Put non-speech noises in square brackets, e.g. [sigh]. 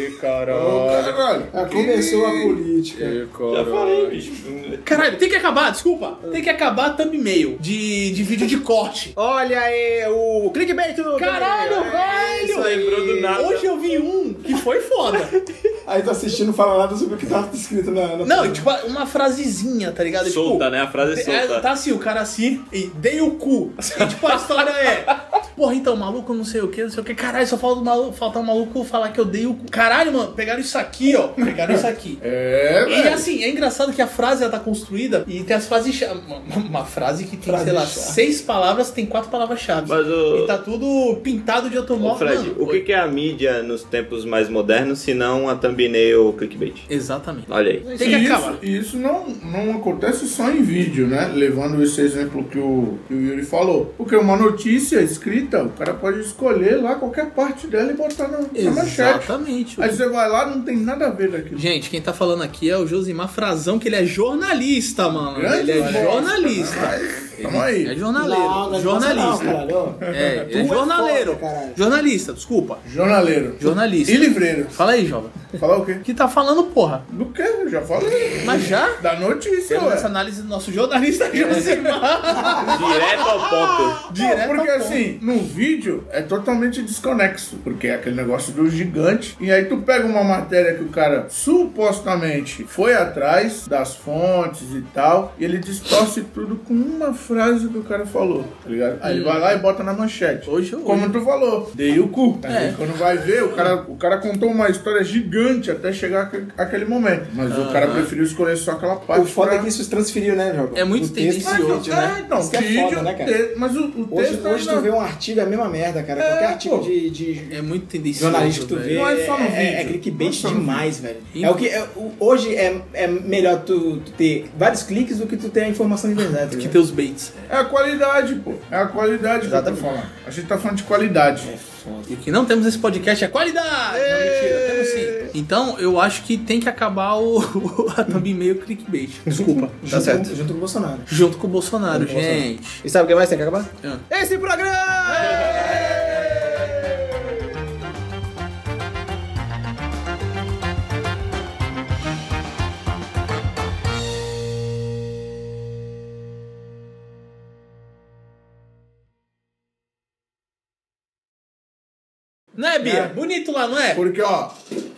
Caralho. Ah, começou a política. Já falei, bicho. Caralho, tem que acabar, desculpa. Tem que acabar a thumb e-mail de, de vídeo de corte. Olha aí o clickbait do... Caralho, Isso velho! lembrou do nada. Hoje eu vi um que foi [laughs] foda. Aí tá assistindo, fala nada sobre o que tá escrito na. na... Não, tipo, uma frasezinha, tá ligado? Tipo, Solta, né? A frase é É, solta. tá assim, o cara assim, e dei o cu. E [laughs] tipo, a história é. Porra, então, maluco, não sei o que, não sei o que. Caralho, só falta o maluco, falta o maluco falar que eu dei o cu. Caralho, mano, pegaram isso aqui, ó. Pegaram isso aqui. É, E velho. assim, é engraçado que a frase ela tá construída e tem as frases. cha- Uma, uma frase que tem, sei lá, seis palavras, tem quatro palavras-chave. Mas o- E tá tudo pintado de Ô, automóvel. Fred, Mano, o que, que é a mídia nos tempos mais modernos se não a thumbnail clickbait? Exatamente. Olha aí. Tem que E isso- acabar. E isso não, não acontece só em vídeo, né? Levando esse exemplo que o, que o Yuri falou. Porque uma notícia escrita, o cara pode escolher lá qualquer parte dela e botar na, na manchete. Exatamente. Aí você vai lá, não tem nada a ver daquilo. Gente, quem tá falando aqui é o Josimar Frazão, que ele é jornalista, mano. Grande ele é jornalista. jornalista. Mas, Tamo aí. É jornaleiro. jornalista. é, ele é Tu é jornaleiro. foda, caralho. jornalista, desculpa. Jornaleiro. Jornalista. E livreiro. Fala aí, Jova. Falar o quê? Que tá falando, porra. Do quê? Eu já falei. Mas já? Da notícia, Temos ué. essa análise do nosso jornalista [laughs] [laughs] Josimar. Direto ao ponto. Direto Não, porque ao assim, no vídeo é totalmente desconexo. Porque é aquele negócio do gigante. E aí tu pega uma matéria que o cara supostamente foi atrás das fontes e tal. E ele distorce tudo com uma frase que o cara falou, tá ligado? Aí ele vai lá e bota na manchete. Hoje eu- Como tu falou, dei o cu. Tá? É. E Quando vai ver, o cara, o cara contou uma história gigante até chegar aque- aquele momento. Mas o cara preferiu escolher só aquela parte. O foda pra- é que isso se transferiu, né, Jogo? É muito O texto Mas esse o- pro tendencioso, vídeo, né? é, não, isso que é vídeo, foda, né, cara? te- mas o, o Hoje, texto hoje tu ainda- vê um artigo, é a mesma merda, cara. Qualquer artigo pô. de, de É muito tendencioso. jornalista que tu velho. vê. Não é só no É, é vídeo. clickbait Não é só no demais, velho. É o que, é- o- hoje é, é melhor tu, tu ter vários cliques do que tu ter a informação de verdade. Que né? tem os baits. É a qualidade, pô. É a qualidade Exatamente. que eu tô falando. A gente tá falando de qualidade. E o que não temos nesse podcast é qualidade! Não, mentira, temos sim. Então, eu acho que tem que acabar o, [laughs] a thumb meio clickbait. Desculpa. Tá certo. Junto, junto com o Bolsonaro. Junto com o Bolsonaro, gente. E sabe o que mais tem que acabar? Ah. Esse programa! Não é, Bia? É. Bonito lá, não é? Porque, [laughs] ó.